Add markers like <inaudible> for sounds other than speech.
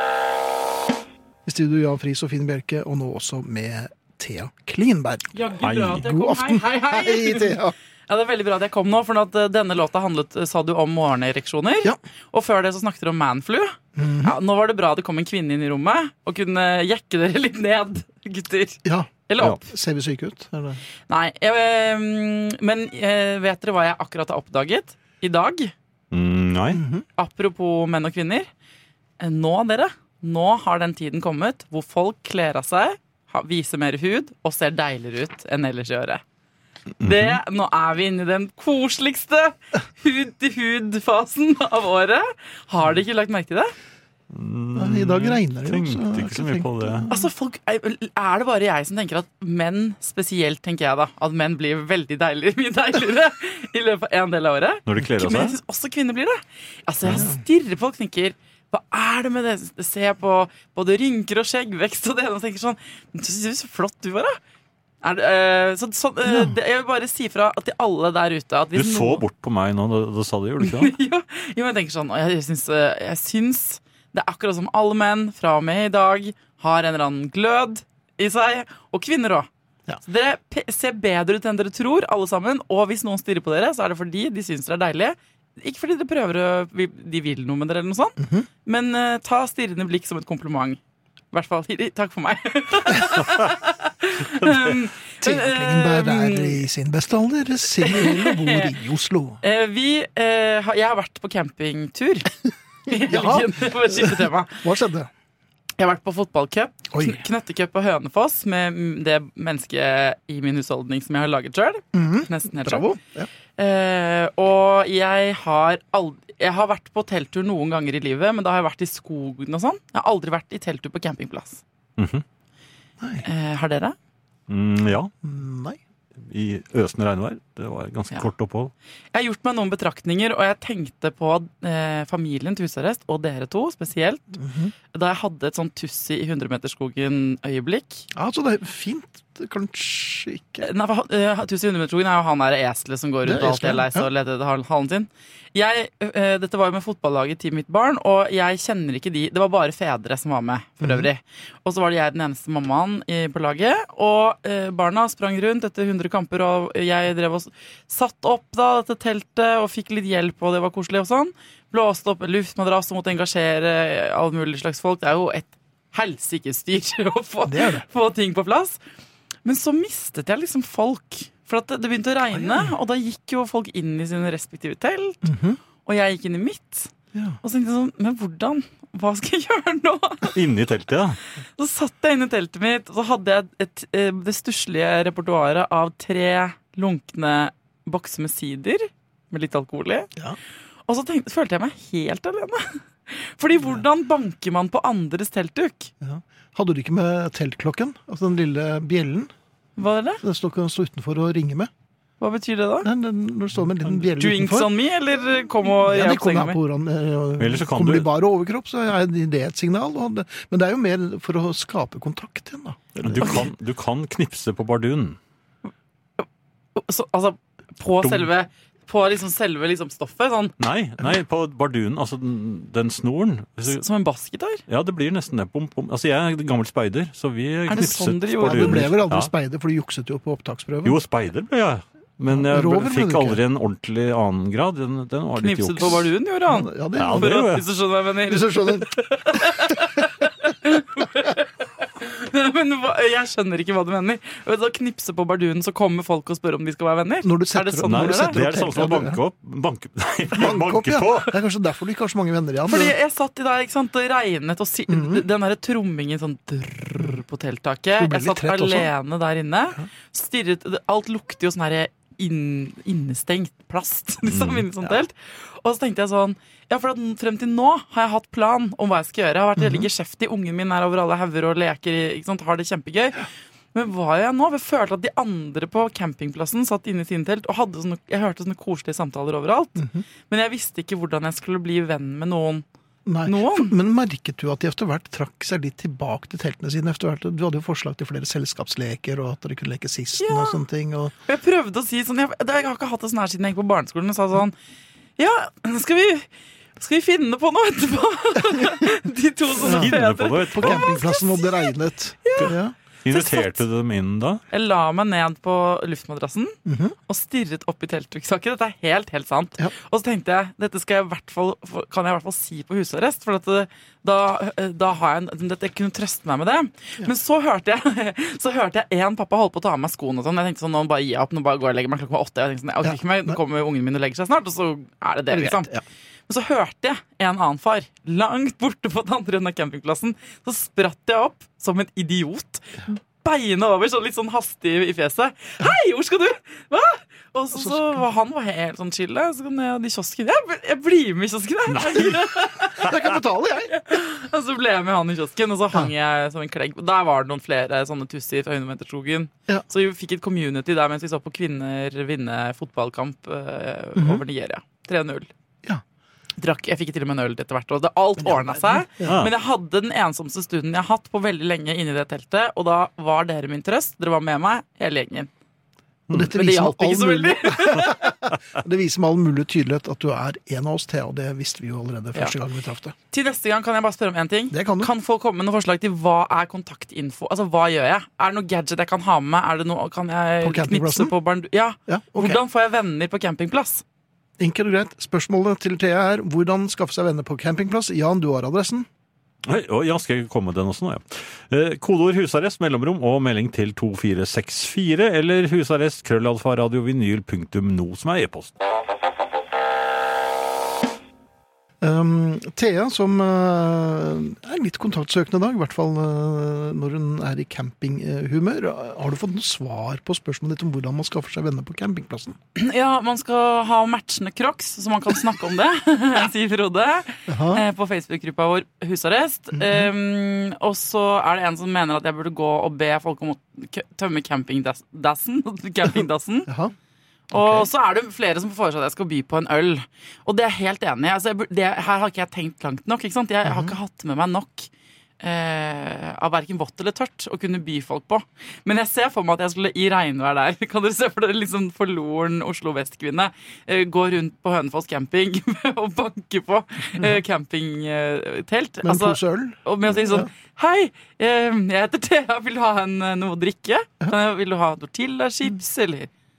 I studio Jan Friis og Finn Bjelke, og nå også med Thea Klingenberg. Jaggu Hei. bra at jeg God kom. aften. Hei, hei, hei. Hei, Thea! Ja, Det er veldig bra at jeg kom nå, for at eh, denne låta handlet, eh, sa du, om morgenereksjoner. Ja. Mhm. Og før det så snakket dere om manflu. ja, nå var det bra det kom en kvinne inn i rommet og kunne eh, jekke dere <laughs> litt ned, gutter. Ja, Eller opp. Ser vi syke ut? Er det? Nei, jeg, eh, men eh, vet dere hva jeg akkurat har oppdaget i dag? Mm, nei. Mhm. Apropos menn og kvinner. Eh, Nå, dere, nå har den tiden kommet hvor folk kler av seg, ha- viser mer hud og ser deiligere ut enn ellers i året. Det, nå er vi inne i den koseligste hud-til-hud-fasen av året. Har dere ikke lagt merke til det? Men I dag regner det jo. så jeg har Mm, Tenkte ikke så mye tenkt- på det. Altså, folk, er det bare jeg som tenker at menn spesielt, tenker jeg da, at menn blir veldig deiligere, mye deiligere i løpet av en del av året? Når de kler av Men seg? jeg synes også kvinner blir det. Altså, jeg stirrer på og tenker hva er det med det? Ser jeg på både rynker og skjeggvekst og det ene og tenker sånn Du ser så flott du var, da. Er det, eh, så, sånn, eh, det, jeg vil bare si fra til alle der ute at Du hvis så noen- bort på meg nå da, da sa det, gjorde du ikke <laughs> det? jo, jo, jeg tenker sånn og jeg syns, eh, jeg syns det er akkurat som alle menn fra og med i dag har en eller annen glød i seg. Og kvinner òg. Ja. Dere pe- ser bedre ut enn dere tror, alle sammen. Og hvis noen stirrer på dere, så er det fordi de syns dere er deilige. Ikke fordi dere prøver å vi- De vil noe med dere, eller noe sånt. Men eh, ta stirrende blikk som et kompliment. I hvert fall takk for meg. <laughs> um, men, eh, Klingberg er i sin beste alder, singel og bor i Oslo. Eh, vi, eh, har- jeg har vært på campingtur. <laughs> I Jaha. helgen, for å skifte tema. Hva skjedde? Jeg har vært på fotballcup. Oi. kn- Knøttecup på Hønefoss med mm, det mennesket i min husholdning som jeg har laget sjøl. Nesten Mhm. helt sjøl. Bravo. Ja. Eh, og jeg har aldri Jeg har vært på telttur noen ganger i livet, men da har jeg vært i skogen og sånn. Jeg har aldri vært i telttur på campingplass. Mhm. eh, har dere? Mm, ja. Nei. I øsende regnvær. Det var et ganske Ja. kort opphold. Jeg har gjort meg noen betraktninger, og jeg tenkte på eh, familien til husarrest, og dere to spesielt, da jeg hadde et sånn Tussi i 100-meterskogen-øyeblikk. Ja, så det er fint. Kanskje ikke Nei, for, eh, Tussi i 100-meterskogen er jo han der eselet som går Det er rundt og alltid er eselet, lei seg ja. og leter etter hal- halen sin. Jeg, eh, dette var jo med fotballaget til mitt barn, og jeg kjenner ikke de Det var bare fedre som var med, for Mhm. øvrig. Og så var det jeg den eneste mammaen i, på laget, og eh, barna sprang rundt etter 100 kamper, og jeg drev og s- satt opp da dette teltet og fikk litt hjelp, og det var koselig og sånn. Blåste opp en luftmadrass og måtte engasjere alle mulige slags folk. Det er jo et helsikes styr <laughs> å få, Det er det. få ting på plass. Men så mistet jeg liksom folk. For at det- det begynte å regne, og da gikk jo folk inn i sine respektive telt. Og jeg gikk inn i mitt. Mhm. Ja. Og så tenkte jeg sånn Men hvordan? Hva skal jeg <laughs> gjøre nå? Inni teltet, ja. Så satt jeg inne i teltet mitt, og så hadde jeg et, eh, det stusslige repertoaret av tre lunkne bokser med sider med litt alkohol i. Ja. Og så tenkte, følte jeg meg helt alene. <laughs> Fordi hvordan banker man på andres teltduk? Hadde du ikke med teltklokken? Altså den lille bjellen? Hva, er det? Den står ikke å stå utenfor og ringe med. Hva betyr det da? Den, den, når det står med en liten bjelle Drinks utenfor. on me, eller kom og Ja, rev de opp kommer senga an mi? på hvordan eh, Ellers så kan Kommer du- de bare overkropp, så er det et signal. Og det, men det er jo mer for å skape kontakt igjen, da. Du kan, du kan knipse på bardunen. så, altså, på Dum. selve, på liksom selve liksom stoffet, sånn, Nei, nei, på bardunen, altså den, den snoren. Hvis du- som en bassgitar. Ja, det blir nesten det. Bom, bom. Altså, jeg er gammel speider, så vi knipset sånn dere gjorde? Ja, du ble vel aldri Ja. speider, for du jukset jo på opptaksprøven. Jo, speider ble jeg. Men jeg Rover ble du fikk ikke. aldri en ordentlig annen grad. Den, den var litt Knipset juks. på barduen, gjorde han. Ja, det, Ja, For det å, gjorde jeg. hvis du skjønner hva jeg Hvis mener. du <laughs> skjønner. <laughs> Men hva, jeg skjønner ikke hva du mener. Og Da knipse på barduen, så kommer folk og spør om de skal være venner. Når du er det setter opp- sånn Nei, Når det du er? setter det opp er det samme som å teltene- banke opp. Banke, <laughs> nei, Banke opp, <laughs> ja. på! Det er kanskje derfor du ikke har så mange venner igjen. Fordi jeg satt i dag, ikke sant, det regnet og si, Mhm. den der trommingen sånn drrr på Du telttaket. ble Jeg litt satt trett også. alene der inne. Stirret, alt lukter jo sånn her inn, innestengt plast, <laughs> liksom, Mm. inni sånn telt. Og så tenkte jeg sånn, ja, for at frem til nå har jeg hatt plan om hva jeg skal gjøre. Jeg har vært Mhm. veldig geskjeftig, ungen min er over alle hauger og leker, i- ikke sant, har det kjempegøy. Men hva gjør jeg nå? Jeg følte at de andre på campingplassen satt inne i sine telt, og hadde sånne, jeg hørte sånne koselige samtaler overalt. Mhm. Men jeg visste ikke hvordan jeg skulle bli venn med noen Nei. noen. Men merket du at de etter hvert trakk seg litt tilbake til teltene sine? etter hvert? Du hadde jo forslag til flere selskapsleker, og at dere kunne leke sisten og sånne ting. Og... Og jeg prøvde å si sånn Jeg, det- jeg har ikke hatt det sånn her siden jeg gikk på barneskolen og sa sånn Ja, skal vi, skal vi finne på noe etterpå? <laughs> De to sånne Finne på fedre. det På etterpå. campingplassen hvor det regnet. Ja. Inviterte du dem inn da? Jeg la meg ned på luftmadrassen og stirret opp i teltrykksaken. Dette er helt, helt sant. Ja. Og så tenkte jeg dette skal jeg i hvert fall, kan jeg i hvert fall si på husarrest, for at det, da, eh, da har jeg en, dette, jeg kunne trøste meg med det. Men så hørte jeg <laughs> Så hørte jeg en pappa holdt på å ta av meg skoene og sånn. Jeg tenkte sånn, nå bare gir jeg opp, nå bare går jeg og legger meg klokka var åtte. Jeg tenkte sånn, jeg orker Ja, ikke mer, nå nei. kommer ungen min og legger seg snart, og så er det det, liksom. Ja. Men så hørte jeg en annen far langt borte på den andre enden av campingplassen. Så spratt jeg opp som en idiot. beina over, sånn litt sånn hastig i fjeset. 'Hei, hvor skal du?' Hva? Og så, så var han var helt sånn chill. da. Så kom jeg i kiosken. Jeg, bl- jeg blir med i kiosken, jeg! Jeg kan betale, jeg! <laughs> og så ble jeg med han i kiosken, og så hang jeg som en klegg. Der var det noen flere sånne tusser fra Høynemeterskogen. Ja. Så vi fikk et community der mens vi så på kvinner vinne fotballkamp eh, over Nigeria. 3-0. Mhm. Ja. Drakk, jeg fikk til og med en øl etter hvert. Og det, alt ordna seg. Ja. Men jeg hadde den ensomste stunden jeg har hatt på veldig lenge inni det teltet. Og da var dere min trøst. Dere var med meg, hele gjengen. Og dette Men det viser med hjalp ikke så all mulig- veldig. Det viser med all mulig tydelighet at du er en av oss, Thea. Og det visste vi jo allerede første gang vi traff deg. Til neste gang kan jeg bare spørre om én ting. Det kan du. folk komme med noen forslag til hva er kontaktinfo? Altså, hva gjør jeg? Er det noe gadget jeg kan ha med meg? Er det noe, kan På jeg knipse campingplassen? på barn... Ja. Ja, ok. Hvordan får jeg venner på campingplass? <clears throat> Enkelt og greit. Spørsmålet til Thea er hvordan skaffe seg venner på campingplass. Jan, du har adressen. Oi, oi, ja, skal jeg komme med den også nå, ja. Eh, Kodeord husarrest, mellomrom og melding til 2464 eller husarrest krøllalfa radiovinyl.no, som er e-post. Um, Thea, som eh, er litt kontaktsøkende i dag, i hvert fall eh, når hun er i campinghumør, har du fått noe svar på spørsmålet ditt om hvordan man skaffer seg venner på campingplassen? Ja, man skal ha matchende crocs, så man kan snakke om det, <laughs> sier Frode. Eh, på Facebook-gruppa vår Husarrest. Mhm. um, og så er det en som mener at jeg burde gå og be folk om å k- tømme campingdassen. <laughs> campingdassen. Jaha. Og så er det flere som foreslår at jeg skal by på en øl. Og det er jeg helt enig i. Altså, jeg bur- det, her har ikke jeg tenkt langt nok. Ikke sant? Jeg har Mhm. ikke hatt med meg nok. eh, av verken vått eller tørt å kunne by folk på. Men jeg ser for meg at jeg skulle i regnvær der. <laughs> Kan dere se for dere liksom forloren Oslo Vest-kvinne eh, gå rundt på Hønefoss camping <laughs> og banke på eh, campingtelt? Mhm. Altså, Med en pose øl? og med å si sånn Hei, eh, jeg heter Thea. Vil du ha en, eh, noe å drikke? Kan jeg, vil du ha tortillachips, eller?